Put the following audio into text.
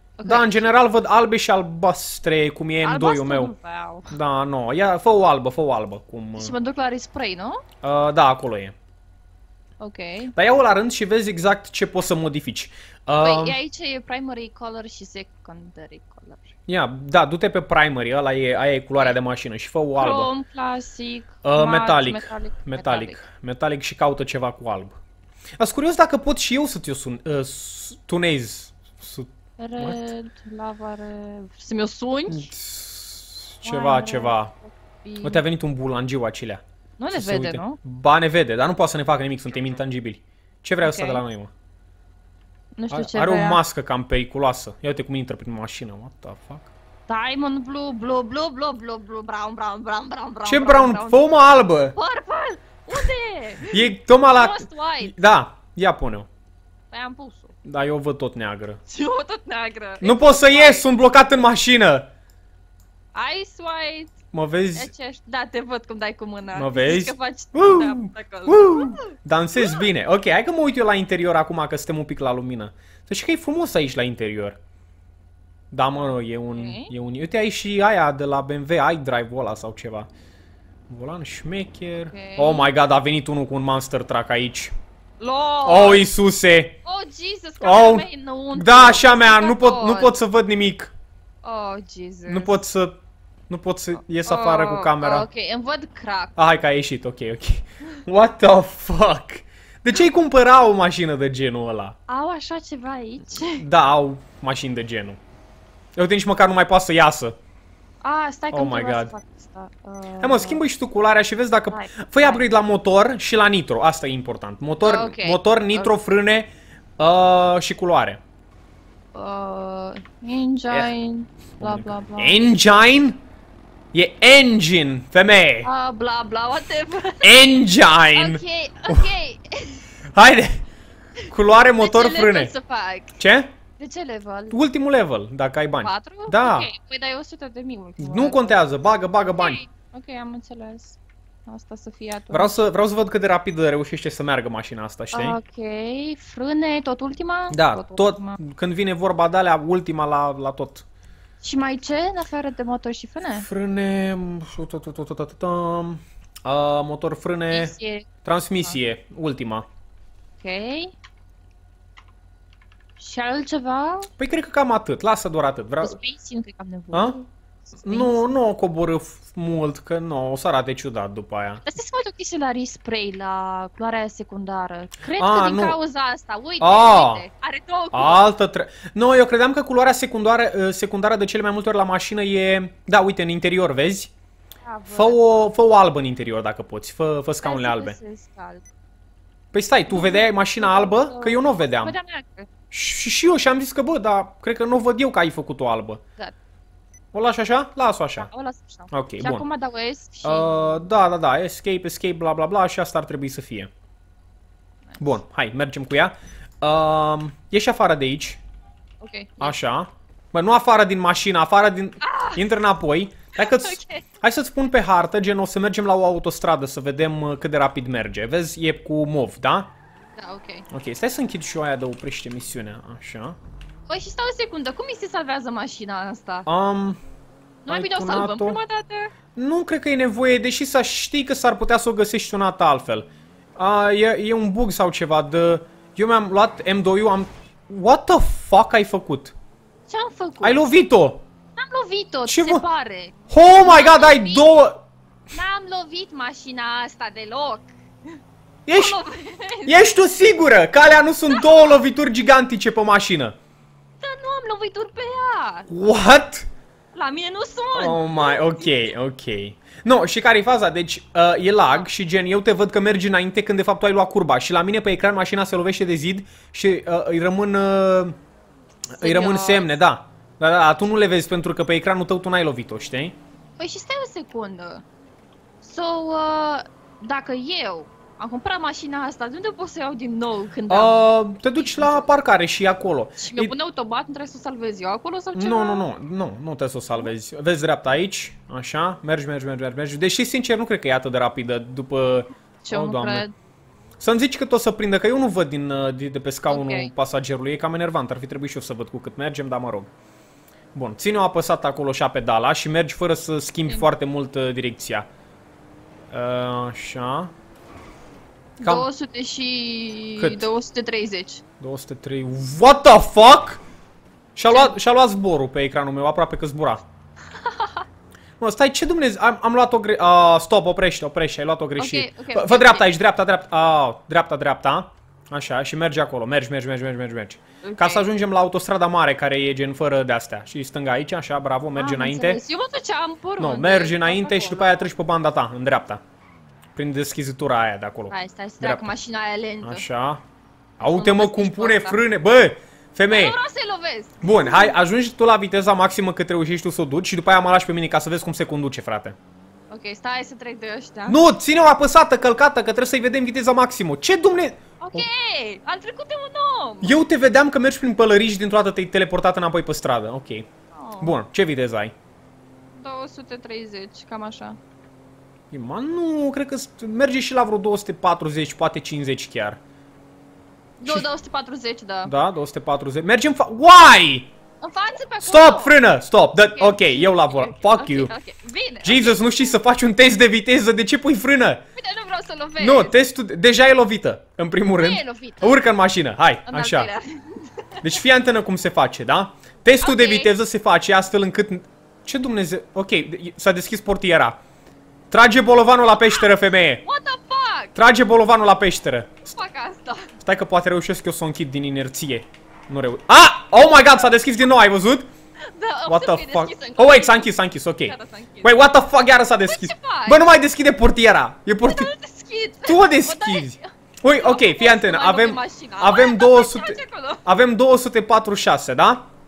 Ok. Da, în general văd albe și albastre, cum e M2-ul Albastru meu. nu vreau. Da, nu, ia, fă o albă, fă o albă, cum... Și mă duc la respray, nu? Uh, da, acolo e. Ok. Dar ia-o la rând și vezi exact ce poți să modifici. Uh, Păi aici e primary color și secondary color. ia, da, du-te pe primary, ăla e, aia e culoarea de mașină și fă o albă. Chrome, classic, Uh, mat, metalic. metalic, Metalic. Metalic și caută ceva cu alb. Sunt curios dacă pot și eu să ți-o sun, uh, s- tunez. Su, Red, lava red. Să mi-o suni? ceva, Wine ceva. Bine. Uite, a venit un bulangiu acelea. Nu ne Să se vede, uite. nu? Ba, ne vede, dar nu poate să ne facă nimic, suntem intangibili. Ce vrea ăsta Ok. de la noi, mă? Nu știu Are, ce are o vrea. mască cam periculoasă. Ia uite cum intră prin mașină, what the fuck? Diamond blue, blue, blue, blue, blue, blue, brown, brown, brown, brown, brown. Ce brown? Fă o mă albă! Purple! Unde? E tocmai la... Lost white. Da, ia pune-o. Păi am pus-o. Da, eu o văd tot neagră. Și o tot neagră. Nu pot să ies, sunt blocat în mașină! Ice white. Mă vezi? Acești. Da, te văd cum dai cu mâna. Mă Zici vezi? că faci Uh! treabă acolo. Uh, dansezi bine. Ok, hai că mă uit eu la interior acum că suntem un pic la lumină. Să știi că e frumos aici la interior. Da, mă, e un, Ok. e un... Uite, ai și aia de la BMW, iDrive-ul ăla sau ceva. Volan șmecher. Ok. Oh my god, a venit unul cu un monster truck aici. LOL. Oh, Isuse! Oh, Jesus, Oh, camera mea e înăuntru. Da, așa mea, nu pot, tot. nu pot să văd nimic. Oh, Jesus. Nu pot să... Nu pot să ies afară cu camera. Oh, ok, îmi văd crack. Ah, hai că a ieșit, ok, ok. What the fuck? De ce ai cumpăra o mașină de genul ăla? Au așa ceva aici? Da, au mașini de genul. Uite, nici măcar nu mai poate să iasă. Ah, stai că Oh oh my trebuia God. să fac asta. Uh, Hai mă, schimbă și tu culoarea și vezi dacă... Hai, Fă-i hai. upgrade la motor și la nitro, asta e important. Motor, Ah, ok. motor nitro, frâne uh, și culoare. Uh, engine, bla bla bla. Engine? E engine, femeie! Ah, bla bla, whatever. Engine! ok, ok. Haide! Culoare, motor, de ce frâne. level să fac? Ce? De ce level? Ultimul level, dacă ai bani. 4? Da. Ok, păi dai 100 de mii ultimul Nu level. contează, bagă, bagă bani. Ok, ok, am înțeles. Asta să fie atunci. Vreau să, vreau să văd cât de rapid reușește să meargă mașina asta, știi? Ok, frâne, tot ultima? Da, tot, ultima. când vine vorba de alea, ultima la, la tot. Și mai ce, în afară de motor și frâne? Frâne, tot, tot, tot, tot, tot, tot, uh, motor, frâne, Misie. transmisie, ultima. Ok. Și altceva? Păi cred că cam atât, lasă doar atât. Vreau... Suspensie, nu cred că am nevoie. A? Suspensie. Nu, nu o coborâ f- mult, că nu, o să arate ciudat după aia. Dar stai să mă uit o chestie la respray, la culoarea secundară. Cred A, că din nu. cauza asta, uite, A. uite, are două culori. Altă tre... Nu, eu credeam că culoarea secundară, uh, secundară de cele mai multe ori la mașină e... Da, uite, în interior, vezi? Da, văd. Fă o, fă o albă în interior dacă poți, fă, fă Stai scaunele să albe. găsesc alb. Păi stai, tu vedeai mașina albă? Că eu nu o vedeam. Vedeam neagră. Și, și eu și-am zis că, bă, dar cred că nu văd eu că ai făcut-o albă. Gata. O lași așa? Las-o așa. O las așa. Ok, și bun. acum dau ESC și... Uh, da, da, da, escape, escape, bla, bla, bla și asta ar trebui să fie. Bun, hai, mergem cu ea. Uh, ieși afară de aici, ok. așa. Bă, nu afară din mașină, afară din... Intră înapoi. Hai, că Ok. hai să-ți pun pe hartă, gen o să mergem la o autostradă să vedem uh, cât de rapid merge. Vezi, e cu MOV, da? Da, ok. Ok, stai să închid și eu aia de oprește misiunea, așa. Păi și stau o secundă, cum mi se salvează mașina asta? Um, Nu mai ai bine o salvăm tunat-o? prima dată? Nu cred că e nevoie, deși să știi că s-ar putea să o găsești tunată altfel. A, e, e un bug sau ceva de... Eu mi-am luat M2-ul, am... What the fuck ai făcut? Ce am făcut? Ai lovit-o! N-am lovit-o, Ce ți se vă- pare? Oh my god, ai două... N-am lovit mașina asta deloc. Ești, Nu lovesc. ești tu sigură că alea nu sunt două lovituri gigantice pe mașină? Dar nu am lovituri pe ea. What? La mine nu sunt. Oh my, ok, ok. Nu, și care e faza? Deci uh, e lag și gen eu te văd că mergi înainte când de fapt tu ai luat curba și la mine pe ecran mașina se lovește de zid și uh, îi rămân uh, îi rămân Serios? semne, da. Da, da, tu nu le vezi pentru că pe ecranul tău tu n-ai lovit-o, știi? Păi și stai o secundă. So, uh, dacă eu am cumpărat mașina asta, de unde pot să iau din nou când am? Uh, te duci la parcare și e acolo. Și mi-o E- pune automat, nu trebuie să o salvez eu acolo sau ceva? Nu, nu, nu, nu, nu trebuie să o salvezi. Vezi dreapta aici, așa, mergi, mergi, mergi, mergi, mergi. Deși, sincer, nu cred că e atât de rapidă după... Ce Oh, nu Doamne. cred. Să-mi zici că tot să prindă, că eu nu văd din, uh, de, de pe scaunul Ok. pasagerului, e cam enervant, ar fi trebuit și eu să văd cu cât mergem, dar mă rog. Bun, ține-o apăsat acolo și a pedala și mergi fără să schimbi Bine. foarte mult uh, direcția. Uh, așa. Cam 200 și... Cât? 230. 203. What the fuck? Și-a luat, și-a luat zborul pe ecranul meu, aproape că zbura. Mă, stai, ce Dumnezeu, am, am luat o gre... Uh, stop, oprește, oprește, ai luat o greșit. ok, Fă- ok, Fă ok. dreapta aici, dreapta, dreapta, ah, dreapta, dreapta. Așa, și mergi acolo, mergi, mergi, mergi, mergi, mergi, mergi. Ok. Ca să ajungem la autostrada mare, care e gen fără de-astea. Și stânga aici, așa, bravo, mergi Am înainte. înțeles. Eu mă duceam pe Nu, runde, mergi fac înainte și acolo. după aia treci pe banda ta, în dreapta. Prin deschizitura aia de acolo. Hai, stai să Dreapta. treacă mașina aia lentă. Așa. Aute mă nu cum mergi pune pe asta. frâne, bă! Femeie, Nu vreau să-i lovesc. Bun, hai, ajungi tu la viteza maximă cât reușești tu să o duci și după aia mă lași pe mine ca să vezi cum se conduce, frate. Ok, stai să trec de ăștia. Nu, ține-o apăsată, călcată, că trebuie să-i vedem viteza maximă. Ce dumne... Ok, am trecut de un om. Eu te vedeam că mergi prin pălării și dintr-o dată te-ai teleportat înapoi pe stradă. Ok. Oh, Bun, ce viteză ai? 230, cam așa. E, Ma, nu, cred că s- merge și la vreo 240, poate 50 chiar. Nu, 240, da. Da, 240. Mergem fa... Why? În față pe acolo. Stop, frână, stop. Dă... Ok, eu la volan. Fuck Ok, you. ok. Bine. Jesus, nu știi să faci un test de viteză, de ce pui frână? Bine, nu vreau să lovesc. Nu, testul deja e lovită, în primul Nu rând. e lovită. Urcă în mașină, hai, În al așa. doilea. Deci fii antenă cum se face, da? Testul de Ok. viteză se face astfel încât Ce Dumnezeu? Ok, s-a deschis portiera. Trage bolovanul la peșteră, femeie. What the fuck? Trage bolovanul la peșteră. Fac asta. Stai că poate reușesc eu să o închid din inerție. Nu reu... Ah! Oh my god, s-a deschis din nou, ai văzut? Da, What the observ că e fuck? deschisă încă. Oh, wait, s-a închis, s-a închis, ok. Iară s-a închis. Wait, what the fuck, iară s-a deschis. ce faci? Bă, nu mai deschide portiera. E Dar portiera. nu deschizi. Tu o deschizi. Ui, ok, fii antenă, Mai băgă avem, mașina. avem Băi, 200, ce acolo? avem 246, da?